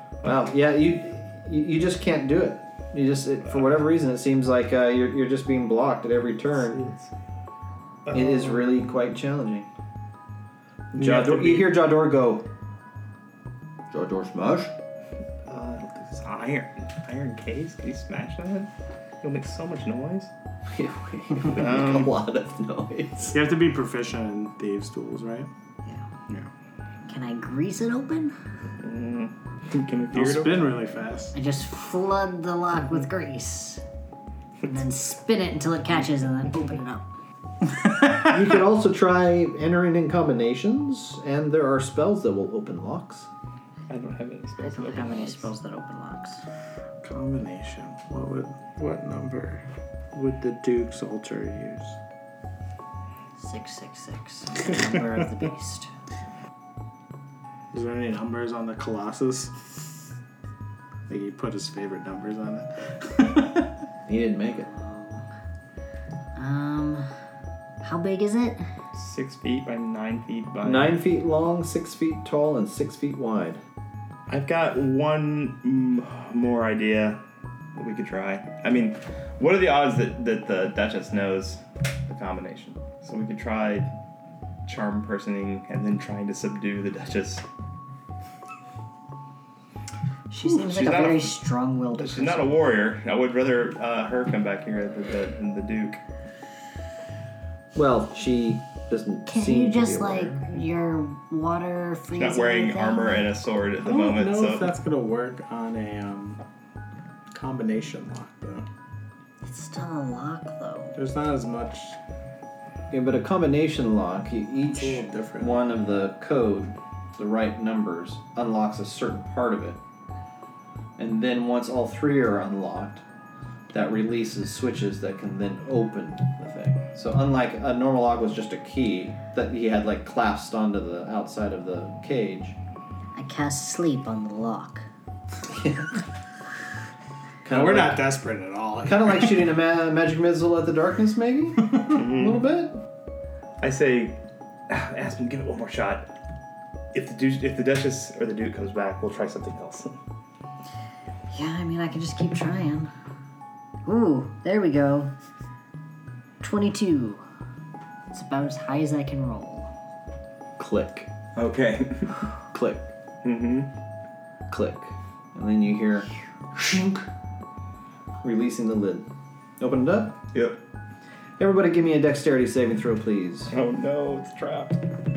Wow. Yeah, you, you you just can't do it. You just it, for whatever reason it seems like uh, you're you're just being blocked at every turn. Uh, It is really quite challenging. You have to Jador, be- you hear Jador go. Jador smash. Uh, this is iron iron case. Can you smash that? It'll make so much noise. a lot of noise. You have to be proficient in thieves' tools, right? Can I grease it open? Can it You'll beard spin really fast. I just flood the lock with grease. And then spin it until it catches and then open it up. you could also try entering in combinations, and there are spells that will open locks. I don't have any I spells. don't have any spells that open locks. Combination. What would what number would the Duke's altar use? 666. the Number of the beast. Is there any numbers on the Colossus? I think he put his favorite numbers on it. He didn't make it. Um, how big is it? Six feet by nine feet by Nine feet long, six feet tall, and six feet wide. I've got one mm, more idea that we could try. I mean, what are the odds that, that the Duchess knows the combination? So we could try charm personing and then trying to subdue the Duchess. She seems she's like not a a- very strong-willed She's person. not a warrior. I would rather uh, her come back here than the, than the Duke. Well, she doesn't Can seem you to be just aware. like your water freeze? She's not wearing armor and a sword at I the don't moment, know if so that's gonna work on a um, combination lock though. It's still a lock though. There's not as much. Yeah, but a combination lock, e- It's a each little different. one of the code, the right numbers, unlocks a certain part of it. And then once all three are unlocked, that releases switches that can then open the thing. So unlike a normal lock was just a key that he had like clasped onto the outside of the cage. I cast sleep on the lock. Kind No, we're not desperate at all. Kind of like shooting a ma- magic missile at the darkness, maybe a little bit. I say, "Ah, Aspen, give it one more shot. If the Duke, if the Duchess or the Duke comes back, we'll try something else. Yeah, I mean I can just keep trying. Ooh, there we go. Twenty-two. It's about as high as I can roll. Click, Okay. click, mm-hmm. click, and then you hear shink, releasing the lid. Open it up. Yep. Everybody, give me a dexterity saving throw, please. Oh no, it's trapped.